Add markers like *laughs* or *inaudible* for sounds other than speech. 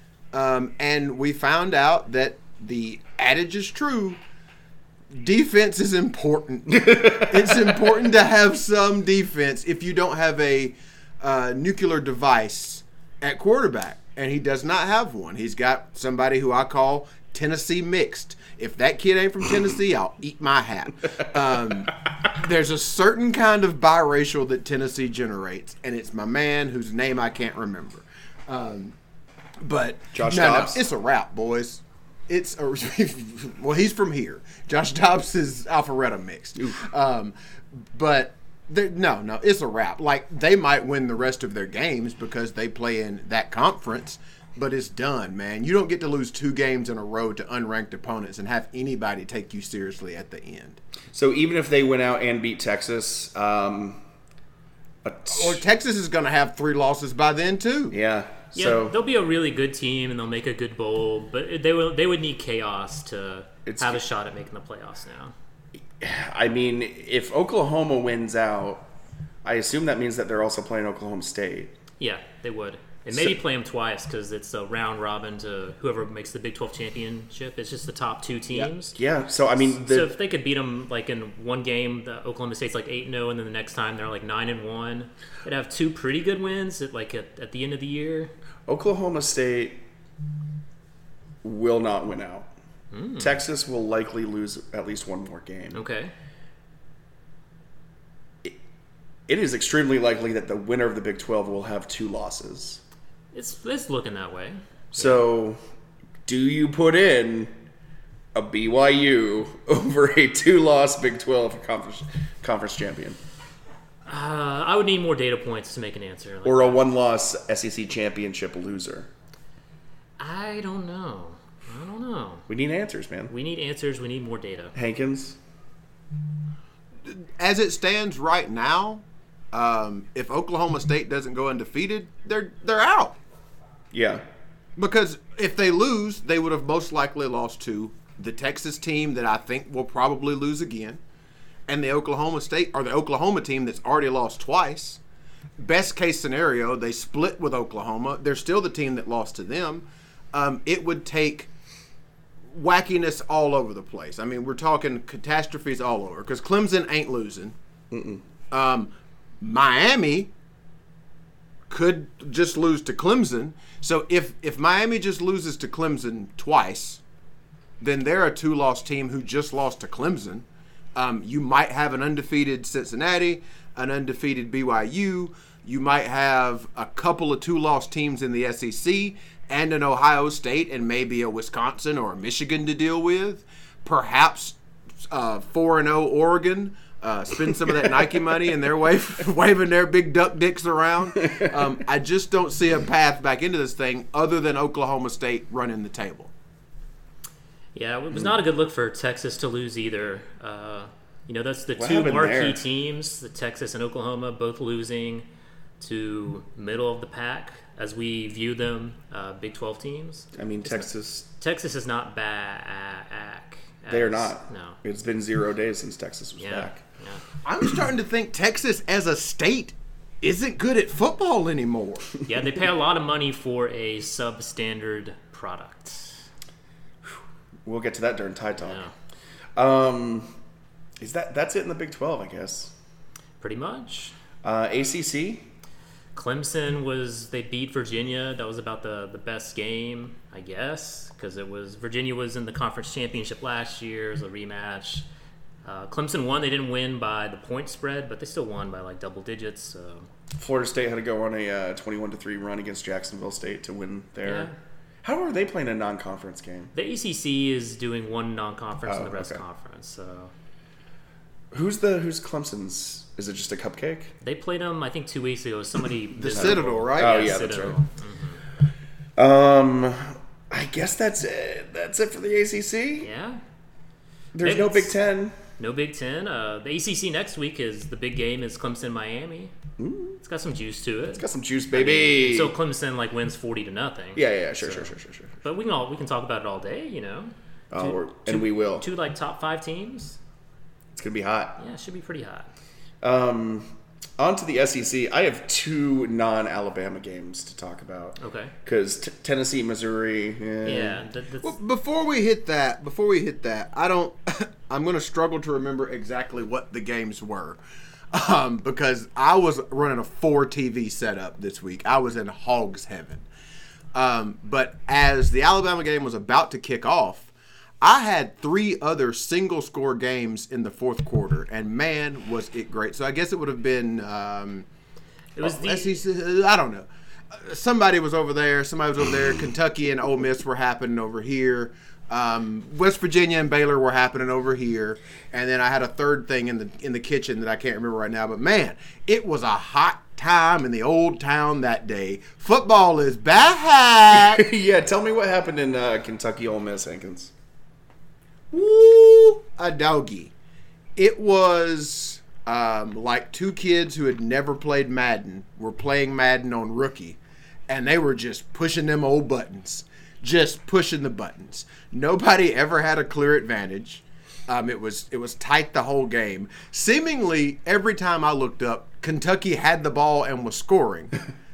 um, and we found out that the adage is true. Defense is important. it's important to have some defense if you don't have a uh, nuclear device at quarterback. And he does not have one. He's got somebody who I call Tennessee mixed. If that kid ain't from Tennessee, I'll eat my hat. Um, there's a certain kind of biracial that Tennessee generates, and it's my man whose name I can't remember. Um, but Josh no, no, Dobbs? it's a wrap, boys. It's a *laughs* well, he's from here. Josh Dobbs is Alpharetta mixed. Um, but there- no, no, it's a wrap. Like they might win the rest of their games because they play in that conference. But it's done, man. You don't get to lose two games in a row to unranked opponents and have anybody take you seriously at the end. So even if they went out and beat Texas, um, A t- Or Texas is going to have three losses by then too. yeah. Yeah, So they'll be a really good team and they'll make a good bowl, but they will they would need chaos to It's- have a shot at making the playoffs now. I mean, if Oklahoma wins out, I assume that means that they're also playing Oklahoma State. Yeah, they would. And maybe So- play 'em play them twice because it's a round robin to whoever makes the Big 12 championship. It's just the top two teams. Yeah. So I mean, the, so if they could beat them like in one game, the Oklahoma State's like eight and zero, and then the next time they're like nine and one. They'd have two pretty good wins at like at, at the end of the year. Oklahoma State will not win out. Texas will likely lose at least one more game. Hmm. Okay, It is extremely likely that the winner of the Big 12 will have two losses. it's it's looking that way. So, do you put in a BYU *laughs* over a two-loss Big 12 conference conference champion Uh, I would need more data points to make an answer. Like, or a one-loss SEC championship loser? I don't know. I don't know. We need answers, man. We need answers. We need more data. Hankins, As it stands right now, um, if Oklahoma State doesn't go undefeated, they're they're out. yeah, Because if they lose, they would have most likely lost to the Texas team that I think will probably lose again, and the Oklahoma State or the Oklahoma team that's already lost twice. Best case scenario, they split with Oklahoma. They're still the team that lost to them. Um, it would take wackiness all over the place. I mean, we're talking catastrophes all over because Clemson ain't losing. Um, Miami could just lose to Clemson. So if if Miami just loses to Clemson twice, then they're a two-loss team who just lost to Clemson. Um, you might have an undefeated Cincinnati, an undefeated BYU. You might have a couple of two-loss teams in the SEC and an Ohio State and maybe a Wisconsin or a Michigan to deal with. Perhaps uh, four and zero Oregon. Uh, spend some of that Nike money and they're wave, *laughs* waving their big duck dicks around. Um, I just don't see a path back into this thing other than Oklahoma State running the table. Yeah, it was Hmm. not a good look for Texas to lose either. Uh, you know, that's the What two happened marquee there? teams, the Texas and Oklahoma, both losing to middle of the pack as we view them, uh, Big 12 teams. I mean Texas. Texas is not back. They are not. No. It's been zero days since Texas was Yeah. back. yeah. I'm starting to think Texas as a state isn't good at football anymore. Yeah, they pay a lot of money for a substandard product. We'll get to that during Tide Talk. Yeah. Um, is that that's it in the Big 12? I guess. Pretty much. Uh, ACC. Clemson was they beat Virginia. That was about the the best game, I guess, because it was Virginia was in the conference championship last year. It was a rematch. Uh, Clemson won. They didn't win by the point spread, but they still won by like double digits. So Florida State had to go on a uh, 21 to three run against Jacksonville State to win their. Yeah. How are they playing a non-conference game? the ACC is doing one non-conference Oh, and the rest okay. conference. So Who's the who's Clemson's? Is it just a cupcake? they played them, I think, two weeks ago. *laughs* Somebody The Citadel, right? Oh, yeah, that's right. Um, I guess that's it. That's it for the ACC. Yeah. There's no It's- Big Ten. No Big Ten. Uh, the ACC next week is the big game. Is Clemson Miami? It's got some juice to it. Got some juice, baby. So Clemson like wins forty to nothing. yeah, yeah, sure, sure, sure, sure, sure. But we can all we can talk about it all day, you know. Oh, Two- we're- and we will. Two like top five teams. It's gonna be hot. Yeah, it should be pretty hot. Um, on to the SEC. I have two non-Alabama games to talk about. Okay. Because t- Tennessee, Missouri. eh. Yeah. That, that's, Well, before we hit that, before we hit that, I don't. *laughs* I'm going to struggle to remember exactly what the games were, um, because I was running a four TV setup this week. I was in hog's heaven. Um, but as the Alabama game was about to kick off, I had three other single score games in the fourth quarter, and man, was it great! So I guess it would have been. Um, it oh, was the SEC, I don't know. Uh, Somebody was over there. Somebody was over there. Kentucky and Ole Miss were happening over here. Um, West Virginia and Baylor were happening over here. And then I had a third thing in the in the kitchen that I can't remember right now. But man, it was a hot time in the old town that day. Football is back. yeah, tell me what happened in uh, Kentucky Ole Miss, Hankins. Woo, a doggy. It was um, like two kids who had never played Madden were playing Madden on rookie, and they were just pushing them old buttons, just pushing the buttons. Nobody ever had a clear advantage. Um, it was it was tight the whole game. Seemingly every time I looked up, Kentucky had the ball and was scoring.